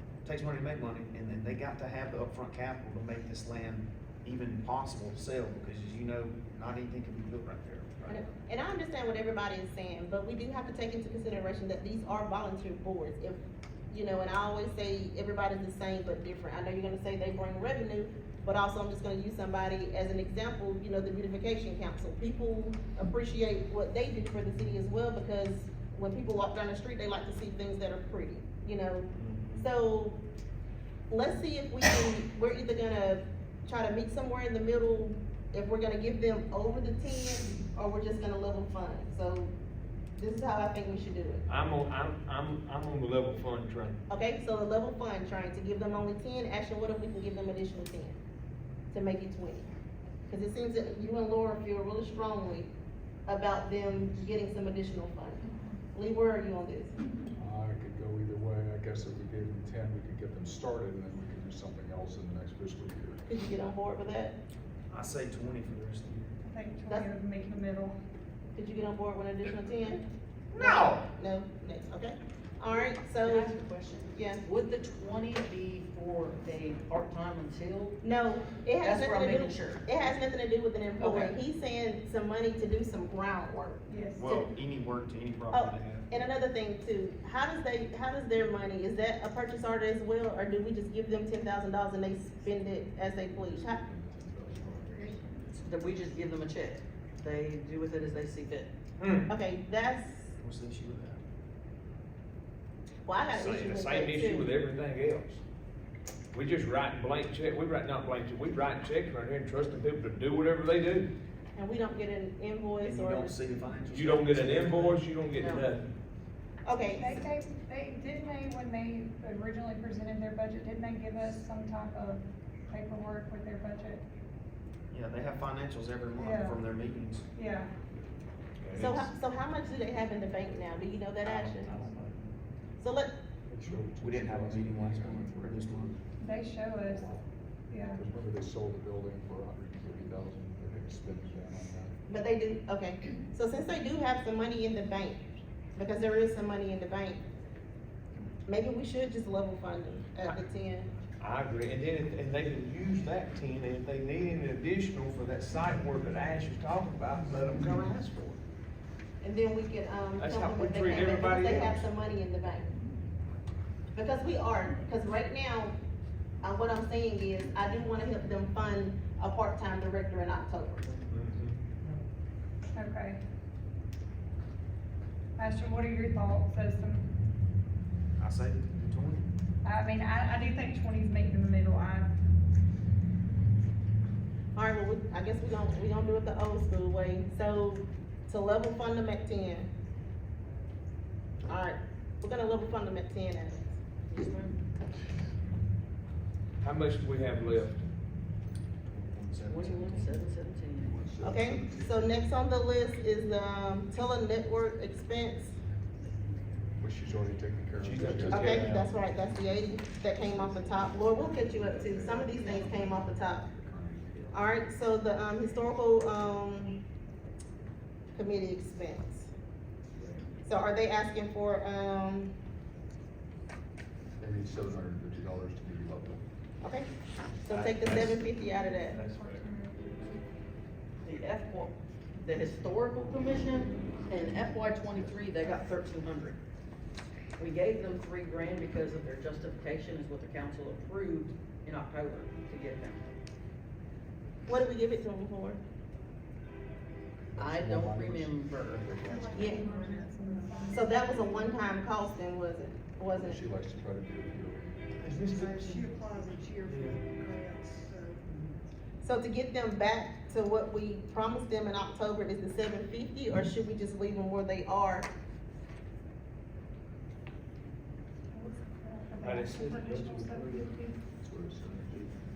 takes money to make money, and then they got to have the upfront capital to make this land even possible to sell, because as you know, not anything can be built right there. right? And- And I understand what everybody is saying, but we do have to take into consideration that these are volunteer boards. If, you know, and I always say everybody's the same but different. I know you're gonna say they bring revenue, but also I'm just gonna use somebody as an example, you know, the beautification council. People appreciate what they do for the city as well because when people walk down the street, they like to see things that are pretty, you know? So, let's see if we can, we're either gonna try to meet somewhere in the middle, if we're gonna give them over the ten, or we're just gonna level fund, so this is how I think we should do it. I'm on, I'm, I'm, I'm on the level fund train. Okay, so the level fund, trying to give them only ten, actually, what if we can give them additional ten to make it twenty? Cause it seems that you and Laura feel really strongly about them getting some additional funding. Lee, where are you on this? I could go either way, I guess if we gave them ten, we could get them started, and then we could do something else in the next fiscal year. Could you get on board with that? I say twenty for the rest of the year. I think twenty would make the middle. Could you get on board with an additional ten? No. No, next, okay. All right, Can I so, ask a question? yeah, Would the twenty be for a part-time until? no, it has That's where I'm nothing to making do, sure. it has nothing to do with an employee. Okay. He's saying some money to do some groundwork. Yes. Well, any work to any property they And another thing too, how does they, how does their money, is that a purchase order as well, or do we just give them ten thousand dollars and they spend it as they please? How, That we just give them a check? They do with it as they see fit? Hmm. okay, that's, have. What's the issue with that? well, I got an issue Same, with same that, issue too. with everything else. We just writing blank check, we write, not blank check, we write checks right here and trusting people to do whatever they do. And we don't get an And invoice you or, don't see the financial. You don't get an statements. invoice, you don't get No. nothing. They okay, gave, they, didn't they, when they originally presented their budget, didn't they give us some type of paperwork with their budget? Yeah, they have financials every month Yeah. from their meetings. Yeah, so how, so how much do they have in the bank now? Do you know that I action? don't- I don't know. So let, It's over We didn't have a meeting last month or this month. they show us, yeah. Because remember they sold the building for a hundred and thirty thousand, they're gonna spend it down on that. But they do, okay, so since they do have some money in the bank, because there is some money in the bank, maybe we should just level fund them at the ten. I agree, and then, if- and they can use that ten, and if they need an additional for that site work that Ash is talking about, let them come ask for it. And then we could, um, That's tell how them we if they treat can't, because everybody they have else. some money in the bank. Because we are, because right now, uh, what I'm saying is, I do wanna help them fund a part-time director in October. Mm-hmm. Okay. Pastor, what are your thoughts as some, I say twenty. I mean, I, I do think twenty's making the middle, I, All right, well, we, I guess we don't, we don't do it the old school way, so to level fund them at ten. All right, we're gonna level fund them at ten, Alex. How much do we have left? Twenty-one, seven, seventeen. Okay, so next on the list is the um, tele-network expense. Which she's already taken care of. She's already taken care Okay, Yeah. that's right, that's the eighty that came off the top. Lord, we'll catch you up too. Some of these things came off the top. All right, so the, um, historical, um, committee expense. So are they asking for, um, They need seven hundred and fifty dollars to be level. okay, so take the seven fifty out of that. That's fair. The F, the historical commission, in FY twenty-three, they got thirteen hundred. We gave them three grand because of their justification is what the council approved in October to give them. What did we give it to them for? I don't remember. Yeah. So that was a one-time cost then, was it? Wasn't She it? likes to try to do it year over year. She applies each year for grants, so. So to get them back to what we promised them in October is the seven fifty, or should we just leave them where they are? But it's- Additional stuff we could do. That's what it said.